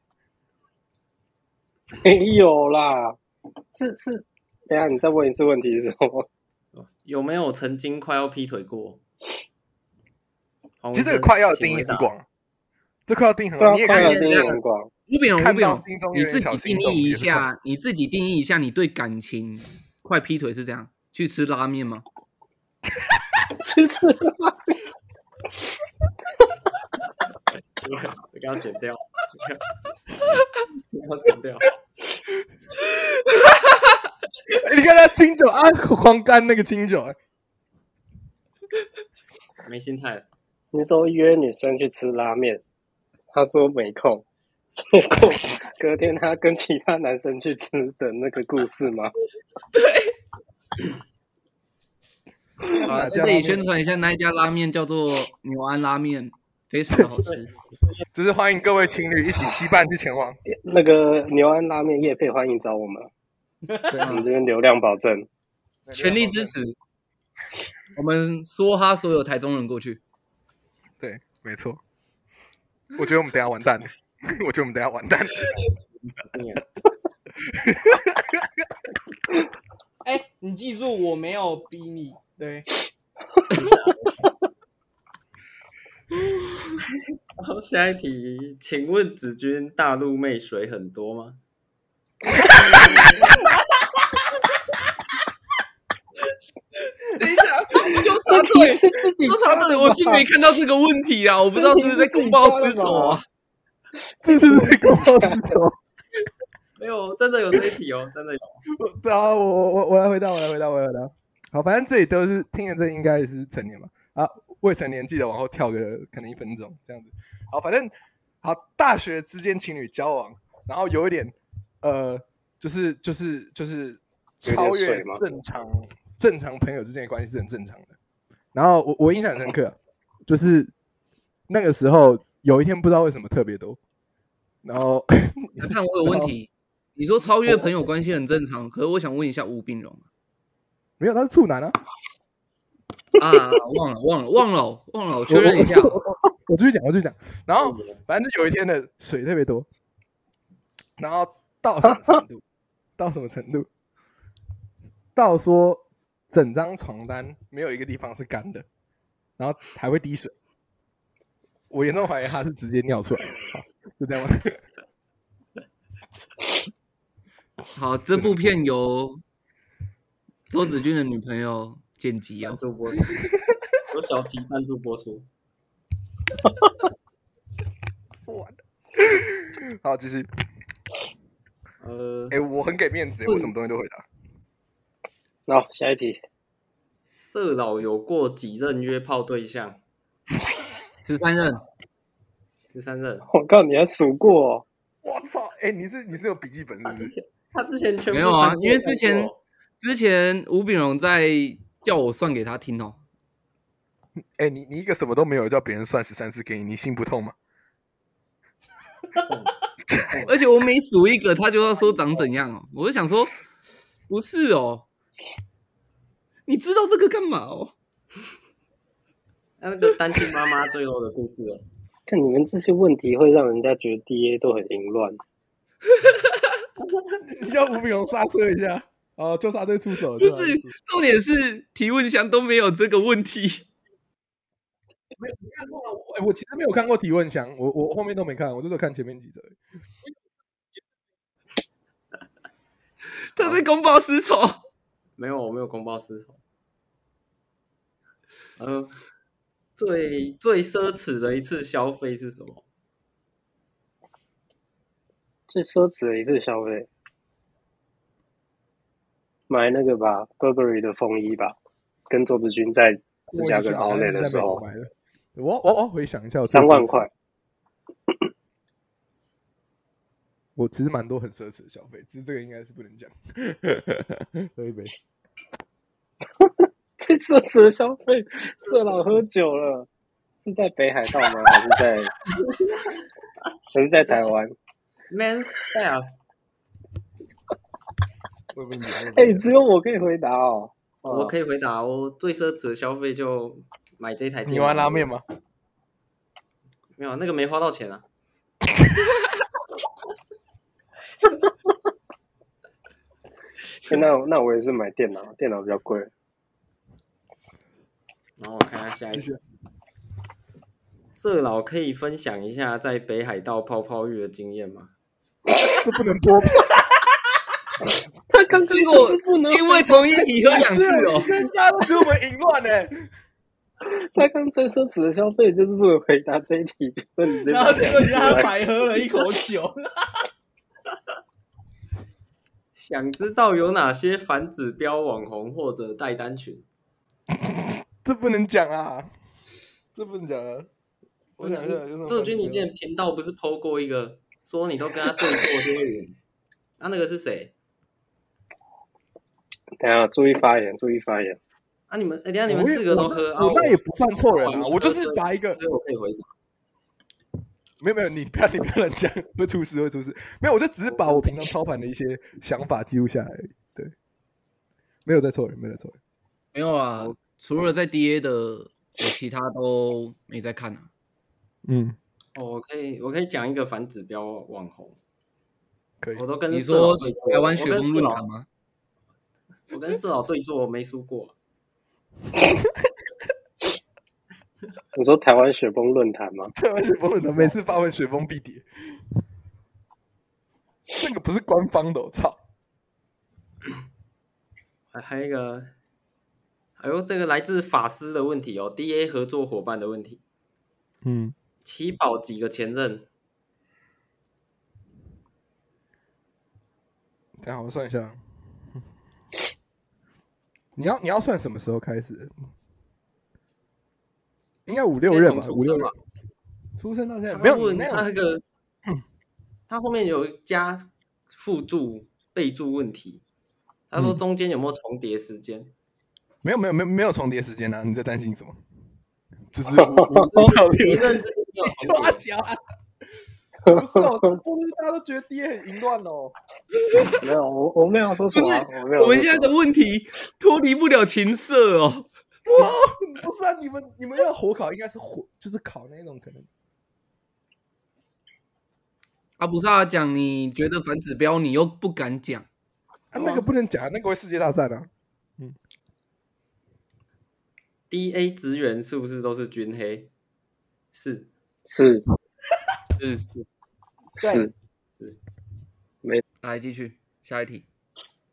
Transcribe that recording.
没有啦，是是，等一下你再问一次问题是什么？有没有曾经快要劈腿过？黄其实这个文生快要的请定义回很答广，这快要定义很对广，啊你，也可快以乐看电见影很 广，吴炳荣，吴看炳荣到，心中你有点自小己心定动义一也是下，你自己定义一下，你对感情快劈腿是怎样？去吃拉面吗？其实这个这个要剪掉，这个这个要剪掉。哎你看他清酒啊， 狂干那个清酒，哎没心态了。你说约女生去吃拉面，她说没空，结果隔天她跟其他男生去吃的那个故事吗？好哪啊，家拉在这里面宣传一下，那一家拉面叫做牛安拉面，非常的好吃。就是欢迎各位情侣一起羁绊去前往。那个牛安拉面叶配欢迎找我们，对啊我们，这边流量保证。全力支持。我们说哈所有台中人过去，对，没错。我觉得我们等一下完蛋了， 我觉得我们等一下完蛋了。哎、你记住，我没有逼你，对，然后下一题，请问子君大陆妹水很多吗？等一下，纠察队， 纠察队，我并没看到这个问题啊，我不知道是不是在共报私仇啊？这是在公报私仇。没有，真的有这一题哦，真的有。对啊，我我我我来回答，我来回答，我来回答。好，反正这里都是听的，这应该是成年嘛啊，未成年记得往后跳个可能一分钟这样子。好，反正好，大学之间情侣交往，然后有一点呃，就是就是就是有点超越水吗正常正常朋友之间的关系是很正常的。然后我我印象很深刻，就是那个时候有一天不知道为什么特别多，然后 裁判，我有问题。你说超越朋友关系很正常，可是我想问一下吴炳荣没有他是处男啊，啊，忘了忘了忘了哦忘了，我我确认一下哦。我我我继续讲，我继续讲。然后反正就有一天的水特别多，然后到什么程度？到什么程度？到说整张床单没有一个地方是干的，然后还会滴水。我严重怀疑他是直接尿出来的，好就这样吧。 好，这部片由周子君的女朋友剪辑赞哦。助播出，有小齐赞助播出。好，继续。呃，哎、我很给面子，我什么东西都回答。好，下一题，色老有过几任约炮对象？十三任，十三任。我告诉你还数过、哦，我操！哎、你是你是有笔记本是他不之是？前他之前全部没有啊传给因为我看之前过之前吴炳荣在叫我算给他听哦。哎、你你一个什么都没有，叫别人算十三次给你，你心不痛吗？而且我每数一个，他就要说长怎样哦。我就想说，不是哦，你知道这个干嘛哦？那个单亲妈妈最后的故事了。看你们这些问题会让人家觉得 D A 都很淫乱。 你叫吴炳荣刹车一下，哦，就刹车出手，不就刹车是出手，重点是提问箱都没有这个问题。没有你看过吗？我、哎我其实没有看过提问箱，我我后面都没看，我就是有看前面几则而已。他在公报私仇。没有，我没有公报私仇。呃，最最奢侈的一次消费是什么？最奢侈的一次消费，买那个吧，Burberry 的风衣吧，跟周子君在芝加哥的我 Outlet 也是在的时美国候，买的。我我我回想一下，我最三万奢侈块，我其实蛮多很奢侈的消费，只是这个应该是不能讲。 喝一杯，最奢侈的消费，色老喝酒了，是在北海道吗？还是在还是在台湾？哎 Man's Staff，我也不能讲。哎、只有我可以回答哦。我以，可以回答哦。最奢侈的消费就买这台电脑。你玩拉面吗？没有，那个没花到钱啊。哎那那我也是买电脑，电脑比较贵。然后我看一下下一继题续。色老可以分享一下在北海道泡泡浴的经验吗？这不能播吧。 他刚刚结 就果是不能，因为同一题喝两次哦，对大家都觉得我们淫乱呢、啊他刚最奢侈的消费就是不能回答这一题，就是你这然后结果你让他白喝了一口酒，想知道有哪些反指标网红或者代单群？这不能讲啊，这不能讲啊。我想一下，有什么啊周子君，反你指之标前频道不是 PO 过一个，说你都跟他对坐多远？啊那、那个是谁？等一下注意发言，注意发言。啊，你们，哎、等一下你们我也四个都我喝啊？我那也不算错人我啊，我我就是把一个所以我可以回答。没有没有，你不要你不要乱讲，会出事会出事。没有，我就只是把我平常操盘的一些想法记录下来而已。对，没有在错人，没有在错人。没有啊，除了在 DA 的，我其他都没在看啊。嗯，哦，我可以，我可以讲一个反指标网红，可以我。都跟你色老说对坐台湾我雪跟崩色论老坛吗？我跟色老对坐，我没输过。你说台湾雪崩论坛吗？台湾雪崩很多，每次发文雪崩必跌。那个不是官方的、我操！还还有一个，哎呦，这个来自法师的问题哦，DA 合作伙伴的问题，嗯，七宝几个前任？等一下我算一下。你要你要算什么时候开始？应该五六任吧，先从五出六生任吧。出生到现在他没有嗯问你那他样那个，他后面有加附注备注问题，他说嗯中间有没有重叠时间？ 没有没有没有没有重叠时间啊！你在担心什么？就是五五五到前六任之间没有就重阿叠， 翔啊，不是哦，不是大家都觉得爹很淫乱哦。 没有，我我没有说什么啊、不我没有说什么。我们现在的问题脱离不了情色哦。不，不是啊，你们你们要火烤应该是火，就是烤那种可能。阿布萨讲，你觉得反指标，你又不敢讲。啊，那个不能讲啊，那个会世界大战啊！ D A 职员是不是都是军黑？是，是是，对是，来继续下一题。